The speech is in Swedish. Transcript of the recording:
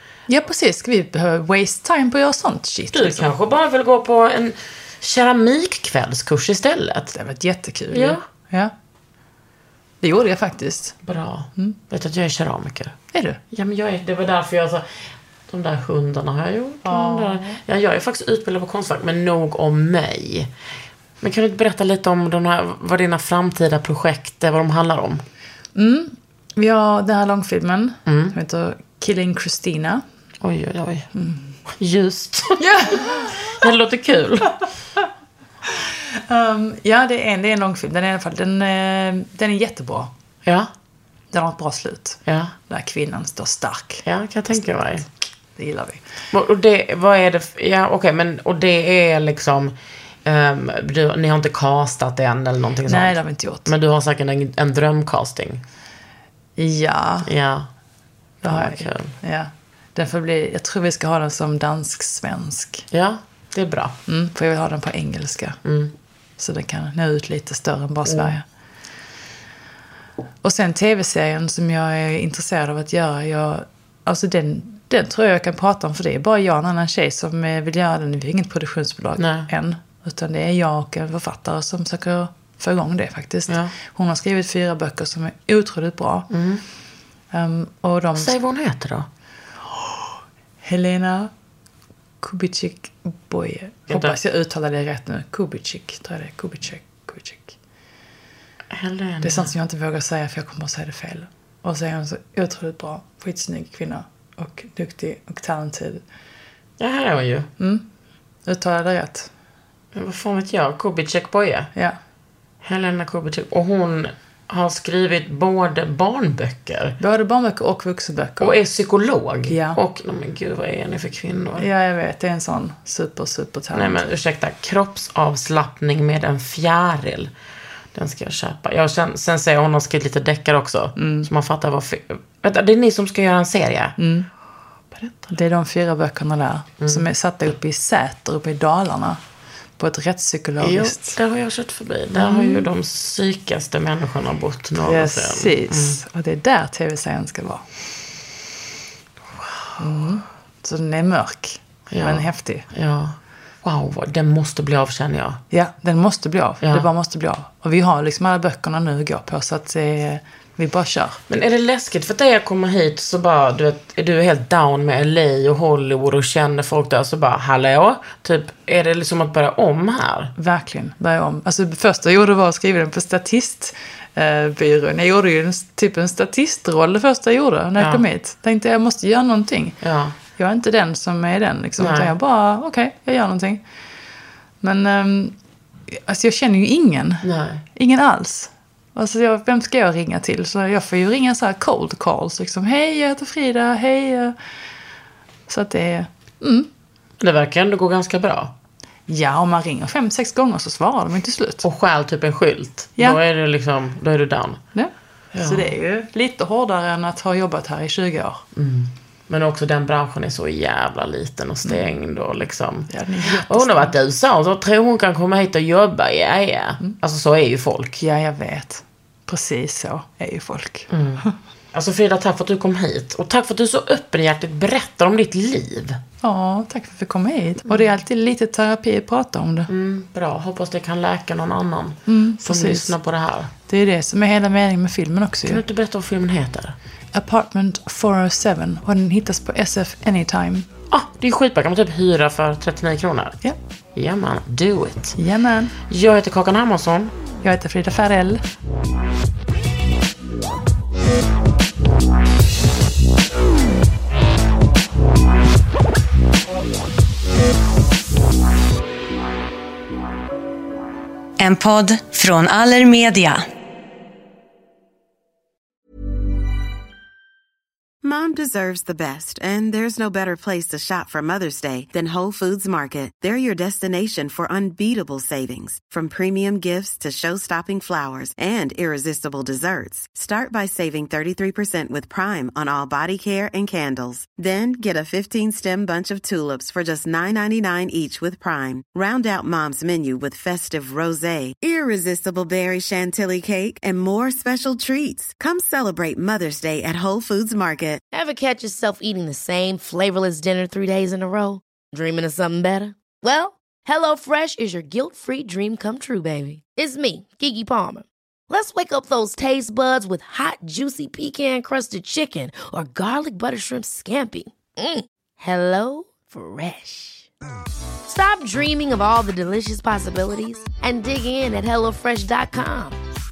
Ja, precis. Ska vi behöva waste time på att göra sånt shit? Du kanske bara vill gå på en keramikkvällskurs istället. Det har varit jättekul. Ja. ja. Det gjorde jag faktiskt. Bra. Mm. Vet du att jag är keramiker? Är du? Ja, men jag är, det var därför jag sa, de där hundarna har jag gjort. och de Där. Ja, jag är faktiskt utbildad på Konstfack, men nog om mig. Men kan du inte berätta lite om de här, vad dina framtida projekt, är, vad de handlar om? Vi har den här långfilmen Mm. som heter Killing Christina. Oj, oj, oj. Mm. Ljust. det låter kul. Ehm, ja, det är en, det är en långfilm. Den är, i alla fall, den, eh, den är jättebra. Ja, Den har ett bra slut. ja, Där kvinnan står stark. ja, kan jag tänka mig. Det gillar vi. Och och det, vad är det, f- ja okej, men och det är liksom, ehm, du, ni har inte castat än eller någonting sånt? Nej, det har vi inte gjort. Men du har säkert en, en drömcasting? Ja, Ja. det har vad jag. kul. Ja. Den får bli, jag tror vi ska ha den som dansk-svensk. Ja, det är bra. Mm, för jag vill ha den på engelska. Mm. Så den kan nå ut lite större än bara Sverige. Och sen tv-serien som jag är intresserad av att göra. Jag, alltså den, den tror jag jag kan prata om för det är bara jag och en annan tjej som eh, vill göra den. Vi har inget produktionsbolag Nej. än. Utan det är jag och en författare som försöker få igång det faktiskt. Ja. Mm. Hon har skrivit fyra böcker som är otroligt bra. Ehm, och de... Säg vad hon heter då. Helena Kubicek Boye. Vänta. Hoppas jag uttalar det rätt nu. Kubicek, tror jag det är. Kubicek, Kubicek. Helena. Det är sånt som jag inte vågar säga för jag kommer att säga det fel. Och så är hon så otroligt bra, skitsnygg kvinna. Och duktig och talented. Ja, här är hon ju. Uttalar det rätt? Men Vad fan vet jag? Kubicek Boye. Ja. Helena Kubicek. Och hon har skrivit både barnböcker Både barnböcker och vuxenböcker. och är psykolog. Ja. Och, oh, men gud vad är ni för kvinnor? Ja, jag vet. Det är en sån super, super Nej talent. men ursäkta, kroppsavslappning med en fjäril. Den ska jag köpa. Jag sen, sen säger hon, hon har skrivit lite deckare också. Så man fattar vad... fi- Vänta, det är ni som ska göra en serie? Berätta. Det är de fyra böckerna där. Mm. Som är satta uppe i Säter, uppe i Dalarna. På ett Jo, rättspsykologiskt där har jag kört förbi. Mm. Där har ju de psykaste människorna bott någonsin. Precis, Mm. och det är där tv-serien ska vara. Mm. Så den är mörk, Ja. men häftig. Ja. Wow, vad- den måste bli av känner jag. Ja, den måste bli av. Ja. Det bara måste bli av. Och vi har liksom alla böckerna nu att gå på, så att eh, vi bara kör. Men är det läskigt? För att när jag kommer hit så bara, du vet, är du helt down med LA och Hollywood och känner folk där så bara, hallå? Typ, är det liksom att börja om här? Verkligen, börja om. Alltså det första jag gjorde var att skriva den på statistbyrån. Jag gjorde ju en, typ en statistroll det första jag gjorde när jag Ja. kom hit. Tänkte jag måste göra någonting. Ja. Jag är inte den som är den liksom. Nej. Utan jag bara, okej, jag gör någonting. Men ehm, alltså jag känner ju ingen. Nej. Ingen alls. Alltså jag, vem ska jag ringa till? Så jag får ju ringa så här cold calls liksom. Hej, jag heter Frida, hej. eh. Så att det är... Det verkar ändå gå ganska bra. Ja, om man ringer fem, sex gånger så svarar de inte till slut. Och stjäl typ en skylt. Ja. Då är du liksom, då är du down. Nej. Så det är ju lite hårdare än att ha jobbat här i 20 år. Men också den branschen är så jävla liten och stängd och liksom. Mm. Ja, den är och hon har varit i USA och så tror hon kan komma hit och jobba. Ja, ja. Mm. Alltså så är ju folk. Ja, jag vet. Precis så är ju folk. Alltså Frida, tack för att du kom hit. Och tack för att du så öppenhjärtigt berättar om ditt liv. Ja, tack för att vi kom hit. Och det är alltid lite terapi att prata om det. Bra, hoppas det kan läka någon annan som Mm, precis. lyssnar på det här. Det är det som är hela meningen med filmen också Kan du ju. inte berätta vad filmen heter? Apartment 407 och den hittas på SF Anytime. Ah, det är skitbra, kan man typ hyra för 39 kronor? Ja, Ja man, do it. jajamän. Jag heter Kakan Hermansson. Jag heter Frida Farell. En podd från Allermedia. Mom deserves the best, and there's no better place to shop for Mother's Day than Whole Foods Market. They're your destination for unbeatable savings, from premium gifts to show-stopping flowers and irresistible desserts. Start by saving 33% with Prime on all body care and candles. Then get a 15-stem bunch of tulips for just $9.99 each with Prime. Round out Mom's menu with festive rosé, irresistible berry chantilly cake, and more special treats. Come celebrate Mother's Day at Whole Foods Market. Ever catch yourself eating the same flavorless dinner three days in a row? Dreaming of something better? Well, HelloFresh is your guilt-free dream come true, baby. It's me, Kiki Palmer. Let's wake up those taste buds with hot, juicy pecan-crusted chicken or garlic butter shrimp scampi. Mm. Hello Fresh. Stop dreaming of all the delicious possibilities and dig in at HelloFresh.com.